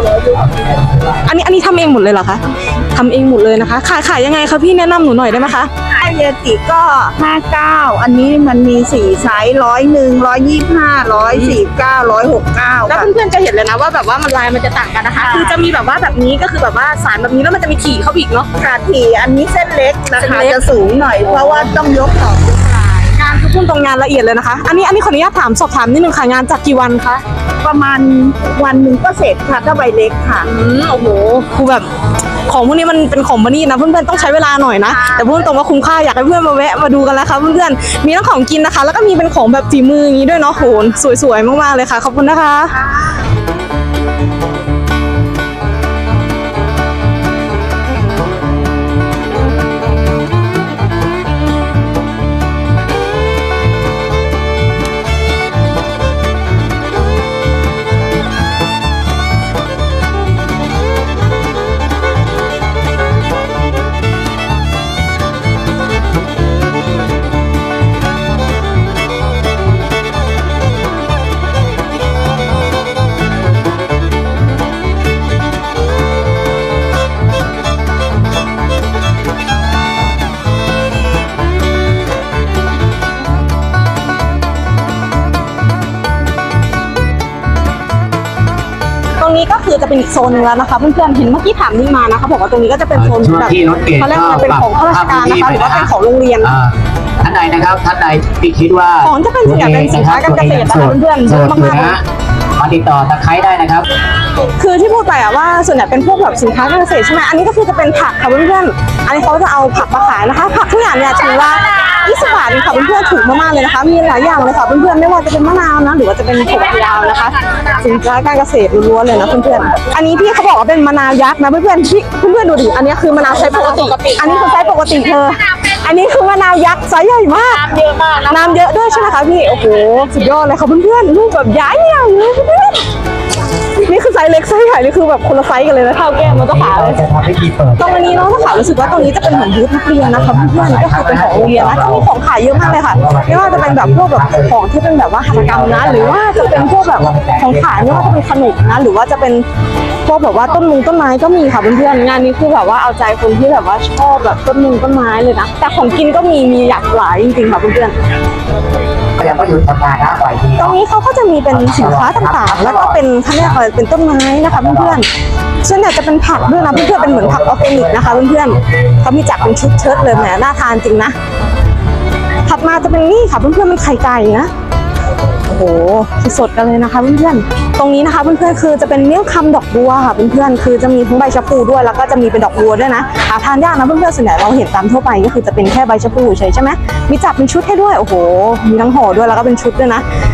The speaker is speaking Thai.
ๆอันนี้อันนี้ทำเองหมดเลยเหรอคะ ทำเองหมดเลยนะคะ ขายขายยังไงคะพี่แนะนำหนูหน่อยได้ไหมคะเยติก็ 59 อันนี้มันมีสี่ไซส์ร้อยหนึ่งร้อยยี่ห้าร้อยสี่เก้าร้อยหกเก้าแล้วเพื่อนๆจะเห็นเลยนะว่าแบบว่ามันลายมันจะต่างกันนะคะ คือจะมีแบบว่าแบบนี้ก็คือแบบว่าสารแบบนี้แล้วมันจะมีถี่เข้าไปอีกเนาะค่ะทีอันนี้เส้นเล็กราเส้นคาเล็กจะสูงหน่อยเพราะว่าต้องยกต่องานคือพุ่งตรงงานละเอียดเลยนะคะ อันนี้อันนี้ขออนุญาตถามสอบถามนิดนึงค่ะงานจัดกี่วันคะประมาณวันหนึ่งก็เสร็จค่ะถ้าใบเล็กค่ะ อืมโอ้โหคือแบบ ของพวกนี้มันเป็นของมันนี่นะเพื่อนๆต้องใช้เวลาหน่อยนะ แต่พูดตรงว่าคุ้มค่าอยากให้เพื่อนมาแวะมาดูกันแล้วค่ะเพื่อนๆมีทั้งของกินนะคะ แล้วก็มีเป็นของแบบฝีมืออย่างนี้ด้วยเนาะโหสวยๆมากๆเลยค่ะขอบคุณนะคะ รงนี้ก็คือจะเป็นอีกโซนหนึงแล้วนะคะเพื่อนๆเห็นเมื่อกี้ถามนี่มานะเขาบอกว่าตรงนี้ก็จะเป็นโซนแบบที่รถเก๋งเขาเรียกว่าเป็นของข้าราชการนะคะหรือว่าเป็นของโรงเรียน อ่าท่านใดนะครับท่านใดที่คิดว่าของจะเป็นส่วนใหญ่เป็นสินค้าการเกษตรนะคะเพื่อนๆเยอะมากๆ นะ มาติดต่อตะไคร้ได้นะครับ คือที่พูดไปอะว่าส่วนใหญ่เป็นพวกแบบสินค้าเกษตรใช่ไหมอันนี้ก็คือจะเป็นผักค่ะเพื่อนๆอันนี้เขาจะเอาผักมาขายนะคะ ผักทุกอย่างเนี่ยถือว่า 20 บาทเองค่ะเพื่อนๆถูกมากๆเลยนะคะ มีหลายอย่างเลยค่ะเพื่อนๆไม่ว่าจะเป็นมะนาวนะหรือว่าจะเป็นถั่วฝักยาวนะคะ สินค้าการเกษตรล้วนๆเลยนะเพื่อนๆอันนี้พี่เขาบอกว่าเป็นมะนาวยักษ์นะเพื่อนๆที่เพื่อนๆดูดิอันนี้คือมะนาวไซส์ปกติ อันนี้คือไซส์ปกติเธอ อันนี้คือมะนาวยักษ์ไซส์ใหญ่มากเยอะมากน้ำเยอะด้วยใช่ไหมคะพี่ โอ้โห สุดยอดเลยค่ะเพื่อนๆลูกแบบใหญ่ๆเลยเพื่อนๆ นี่คือไซส์เล็กไซส์ใหญ่นี่คือแบบคนละไซส์กันเลยนะเท่าแก้มมันต้องขาเลยจะทำพิธีเปิดตรงนี้เนาะถ้าขารู้สึกว่าตรงนี้จะเป็นเหมือนบูธนักเรียนนะคะเพื่อนๆก็คือเป็นของโรงเรียนนะที่มีของขายเยอะมากเลยค่ะไม่ว่าจะเป็นแบบพวกแบบของที่เป็นแบบว่าหัตถกรรมนะ หรือว่าจะเป็นพวกแบบของขายไม่ว่าจะเป็นขนมนะหรือว่าจะเป็นพวกแบบว่าต้นมุงต้นไม้ก็มีค่ะเพื่อนๆงานนี้คือแบบว่าเอาใจคนที่แบบว่าชอบแบบต้นมุงต้นไม้เลยนะแต่ของกินก็มีมีหลากหลายจริงๆค่ะเพื่อนๆ ก็ยังไม่หยุดทำงานนะปล่อยทีตรงนี้เขาก็จะมีเป็นสินค้าต่างๆ แล้วก็เป็นเขาเรียกอะไรเป็นต้นไม้นะคะเพื่อนๆส่วนใหญ่จะเป็นผักด้วยนะเพื่อนๆเป็นเหมือนผักออร์แกนิกนะคะเพื่อนๆเขามีจัดเป็นชุดเชิ้ตเลยแหมน่าทานจริงนะถัดมาจะเป็นนี่ค่ะเพื่อนๆมันไข่ไก่นะ โอ้โหสดๆกันเลยนะคะเพื่อนๆตรงนี้นะคะเพื่อนๆคือจะเป็นเมี่ยงคำดอกบัวค่ะเพื่อนๆคือจะมีทั้งใบชะพูด้วยแล้วก็จะมีเป็นดอกบัวด้วยนะหาทานยากนะเพื่อนๆส่วนใหญ่เราเห็นตามทั่วไปก็คือจะเป็นแค่ใบชะพูเฉยใช่ไหมมีจับเป็นชุดให้ด้วยโอ้โห มีทั้งห่อด้วยแล้วก็เป็นชุดด้วยนะ